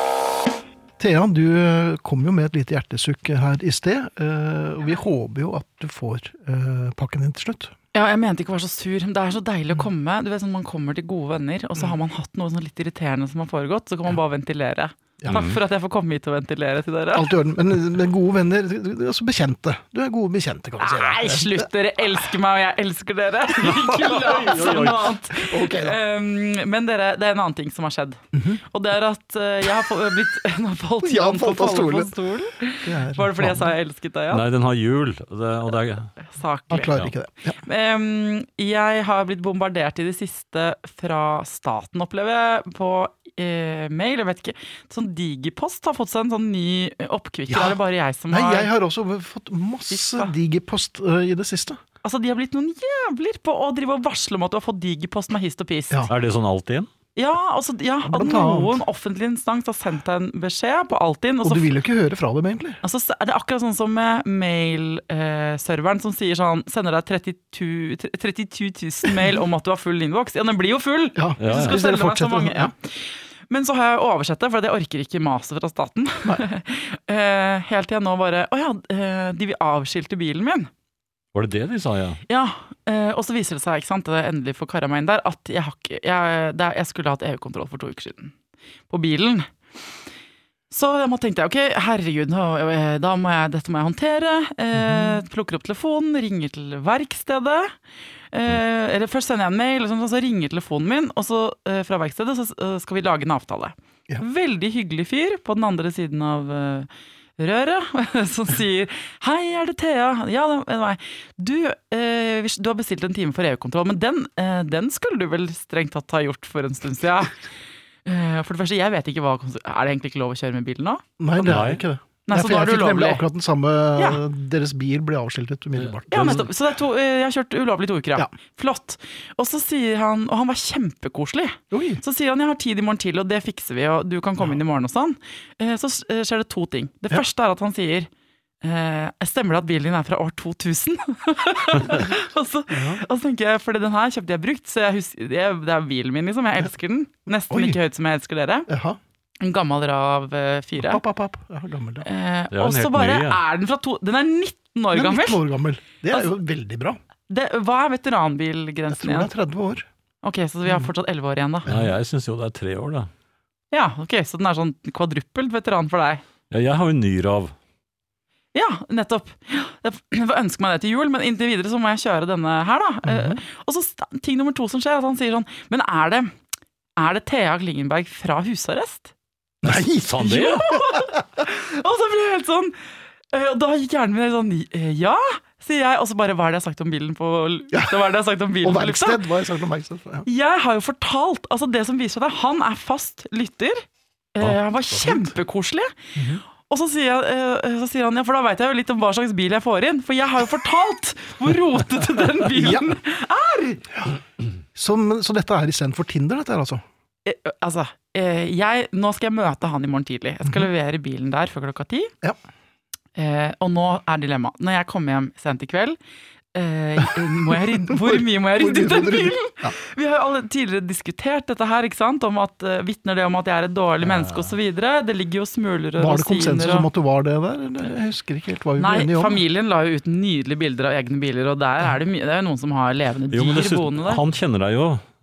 Thea, du eh, kom jo med et lite hjertesukk her i sted. eh, og vi håper jo at du får eh, pakken din til slutt. Ja, jeg mente ikke å være så sur. men Det er så deilig å komme. Du vet sånn, Man kommer til gode venner, og så Mm. har man hatt noe sånn litt irriterende som har foregått. Så kan man bare ventilere. Takk for at jeg får komme hit og ventilere til dere. Alt i orden. Men, men gode venner, altså bekjente. Du er gode bekjente, kan du si. Nei, slutt! Dere elsker meg, og jeg elsker dere. Ikke lat som noe annet. Ok, da. Um, men dere, det er en annen ting som har skjedd. Mhm. Og det er at uh, jeg har få- blitt Nå falt Jan Jan på falt av stolen. stolen. Det er- Var det fordi jeg sa jeg elsket deg, Jan? Nei, den har hjul, og det, og det er Han Saklig. klarer ikke det. Ja. Em, jeg har blitt bombardert i det siste fra staten, opplever jeg, på eh, mail. Jeg vet ikke. Sånn Digipost har fått seg en sånn ny oppkvikker. Ja. Er det bare jeg som Nei, har jeg har også fått masse digipost eh, i det siste. Altså, de har blitt noen jævler på å drive og varsle om at du har fått Digipost med hist og pist. Ja. Er det sånn alltid? Ja, altså, ja at Blant annet. noen offentlig instans har sendt deg en beskjed på Altinn, og Og så du vil jo ikke høre fra dem, egentlig. Altså, så er det akkurat sånn som med mail-serveren som sier sånn, sender deg 32, 32 000 mail om at du har full innboks. Ja, den blir jo full! Ja, ja. Hvis du skal Hvis dere selge meg så fortsetter mange. sånn, ja. Ja. Men så har jeg oversett det, for jeg orker ikke maset fra staten. Eh, Helt til jeg nå bare Å ja, eh, de vil avskilte bilen min. Var det det de sa, ja? Ja, eh, Og så viser det seg, ikke sant, det er endelig for kara meg inn der, at jeg, har ikke, jeg, det er, jeg skulle hatt EU-kontroll for to uker siden. På bilen. Så da må- tenkte jeg ok, herregud, nå, eh, da må jeg, dette må jeg håndtere. Eh, plukker opp telefonen, ringer til verkstedet. Eh, eller først sender jeg en mail, og sånn, så ringer telefonen min, og så eh, fra verkstedet så eh, skal vi lage en avtale. Ja. Veldig hyggelig fyr på den andre siden av eh, røret, som sier 'Hei, er det Thea?' 'Ja, det er meg.' Du, eh, hvis- du har bestilt en time for EU-kontroll, men den, eh, den skulle du vel strengt tatt ha gjort for en stund siden? Eh, For det første, jeg vet ikke hva konse- Er det egentlig ikke lov å kjøre med bil nå? Nei, det Nei. er ikke det. Nei, Ja, så for da er jeg det fikk nemlig ulovlig. akkurat den samme eh, Ja. Deres bil ble avskiltet umiddelbart. Ja, nettopp. Så det er to, eh, jeg har kjørt ulovlig to uker, ja. Ja. Flott. Og så sier han Og han var kjempekoselig. Oi. Så sier han jeg har tid i morgen til, og det fikser vi, og du kan komme inn i morgen og sånn. Eh, Så s- eh, skjer det to ting. Det Ja. første er at han sier eh, stemmer det at bilen din er fra år 2000? og, så, og så tenker jeg, for den her kjøpte jeg brukt, så jeg husker, det, er, det er bilen min, liksom. Jeg elsker den. Nesten Oi. like høyt som jeg elsker dere. Jaha. En gammel Rav 4. Papp, papp, papp. Ja, gammel, ja. Eh, jo en og så helt bare ny, ja. er den fra to... Den er 19 år Den er 19 gammel! år gammel. Det er jo veldig bra. Det, hva er Jeg tror det veteranbilgrensen Mm. igjen? er 30 år. Ok, Så vi har fortsatt 11 år igjen, da. Nei, jeg syns jo det er tre år, da. Ja, ok, Så den er sånn kvadruppelt veteran for deg? Ja, jeg har jo ny rav. Ja, nettopp. Jeg får ønske meg det til jul, men inntil videre så må jeg kjøre denne her, da. Mhm. Eh, Og så st- ting nummer to som skjer, er at han sier sånn Men er det, er det Thea Klingenberg fra husarrest? Nei, Sa han det? Og så blir jeg helt sånn eh, Og da gikk hjernen min helt sånn eh, Ja, sier jeg. Og så bare Hva er det jeg har sagt om bilen på lufta? Hva er det jeg har sagt om bilen Og på lufta? verksted. Hva har jeg sagt om verksted? Ja. Jeg har jo fortalt Altså det som viser seg der, Han er fast lytter Eh, Ah, Han var kjempekoselig Og så sier, jeg, eh, så sier han Ja, for da vet jeg jo litt om hva slags bil jeg får inn For jeg har jo fortalt hvor rotete den bilen Som, så dette er istedenfor Tinder, dette her, altså? Eh, Altså, eh, jeg, nå skal jeg møte han i morgen tidlig Jeg skal levere bilen der før klokka ti Mhm. Ja. Eh, Og nå er dilemma Når jeg kommer hjem sent i kveld eh, må jeg rydde, hvor mye må jeg Hvor rydde mye ut må den du rydde? bilen? Ja. Vi har jo alle tidligere diskutert dette her, ikke sant? Om at, eh, vitner det om at jeg er et dårlig menneske osv. Det ligger jo smuler og Var det konsensus rosiner om og at du var det der? eller? Jeg husker ikke helt hva vi ble Nei, enige om. familien la jo ut nydelige bilder av egne biler, og der er det, mye, det er jo noen som har levende dyr Jo, men dessuten, boende der. han kjenner deg jo.